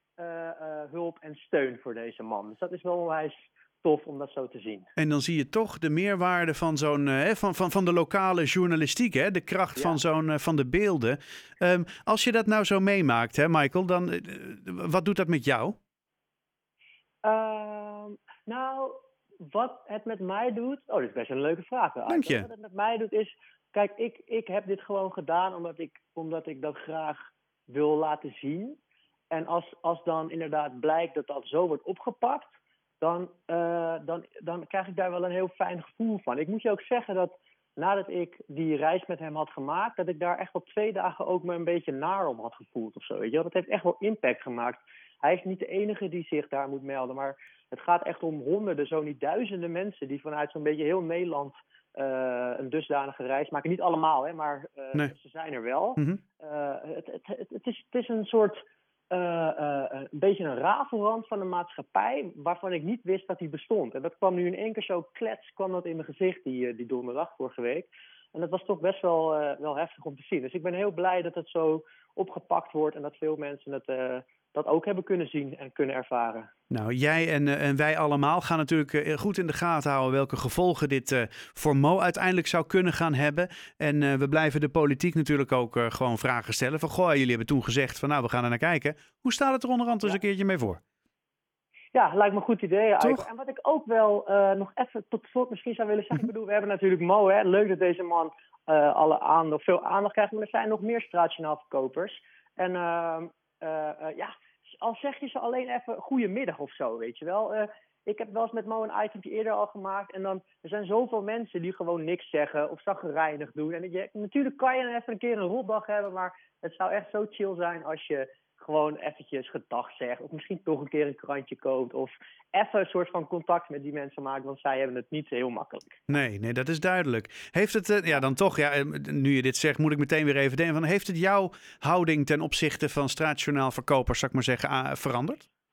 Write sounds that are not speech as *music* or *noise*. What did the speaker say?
hulp en steun voor deze man. Dus dat is wel onwijs tof om dat zo te zien. En dan zie je toch de meerwaarde van zo'n uh, van, van, van de lokale journalistiek, hè? de kracht ja. van zo'n van de beelden. Um, als je dat nou zo meemaakt, hè, Michael, dan uh, wat doet dat met jou? Uh, nou, wat het met mij doet. Oh, dat is best een leuke vraag. Dank je. Wat het met mij doet is. Kijk, ik, ik heb dit gewoon gedaan omdat ik, omdat ik dat graag wil laten zien. En als, als dan inderdaad blijkt dat dat zo wordt opgepakt dan, uh, dan, dan krijg ik daar wel een heel fijn gevoel van. Ik moet je ook zeggen dat nadat ik die reis met hem had gemaakt, dat ik daar echt wel twee dagen ook me een beetje naar om had gevoeld of zo. Weet je? Dat heeft echt wel impact gemaakt. Hij is niet de enige die zich daar moet melden, maar het gaat echt om honderden, zo niet duizenden mensen die vanuit zo'n beetje heel Nederland uh, een dusdanige reis maken. Niet allemaal, hè, maar uh, nee. ze zijn er wel. Mm -hmm. het, het, het, het, is, het is een soort een beetje een rafelrand van een maatschappij waarvan ik niet wist dat die bestond. En dat kwam nu in één keer zo klets, kwam dat in mijn gezicht die, die donderdag vorige week. En dat was toch best wel, wel heftig om te zien. Dus ik ben heel blij dat het zo opgepakt wordt en dat veel mensen het dat ook hebben kunnen zien en kunnen ervaren. Nou, jij en, uh, en wij allemaal gaan natuurlijk uh, goed in de gaten houden welke gevolgen dit uh, voor Mo uiteindelijk zou kunnen gaan hebben. En we blijven de politiek natuurlijk ook gewoon vragen stellen. Van goh, jullie hebben toen gezegd van nou, we gaan er naar kijken. Hoe staat het er onderhand eens ja. een keertje mee voor? Ja, lijkt me een goed idee. Toch? En wat ik ook wel nog even tot slot misschien zou willen zeggen. *laughs* Ik bedoel, we hebben natuurlijk Mo, hè. Leuk dat deze man alle aandacht, veel aandacht krijgt. Maar er zijn nog meer straatjournaal verkopers. En ehm, uh, ja, al zeg je ze alleen even goedemiddag of zo, weet je wel. Ik heb wel eens met Mo een itempje eerder al gemaakt. En dan, er zijn zoveel mensen die gewoon niks zeggen of zaggerijnig doen. En je, natuurlijk kan je even een keer een rotdag hebben, maar het zou echt zo chill zijn als je gewoon eventjes gedag zegt. Of misschien toch een keer een krantje koopt. Of even een soort van contact met die mensen maakt. Want zij hebben het niet heel makkelijk. Nee, nee, dat is duidelijk. Heeft het, uh, ja dan toch, ja, nu je dit zegt, moet ik meteen weer even denken. Van, heeft het jouw houding ten opzichte van straatjournaalverkopers, zou ik maar zeggen, veranderd?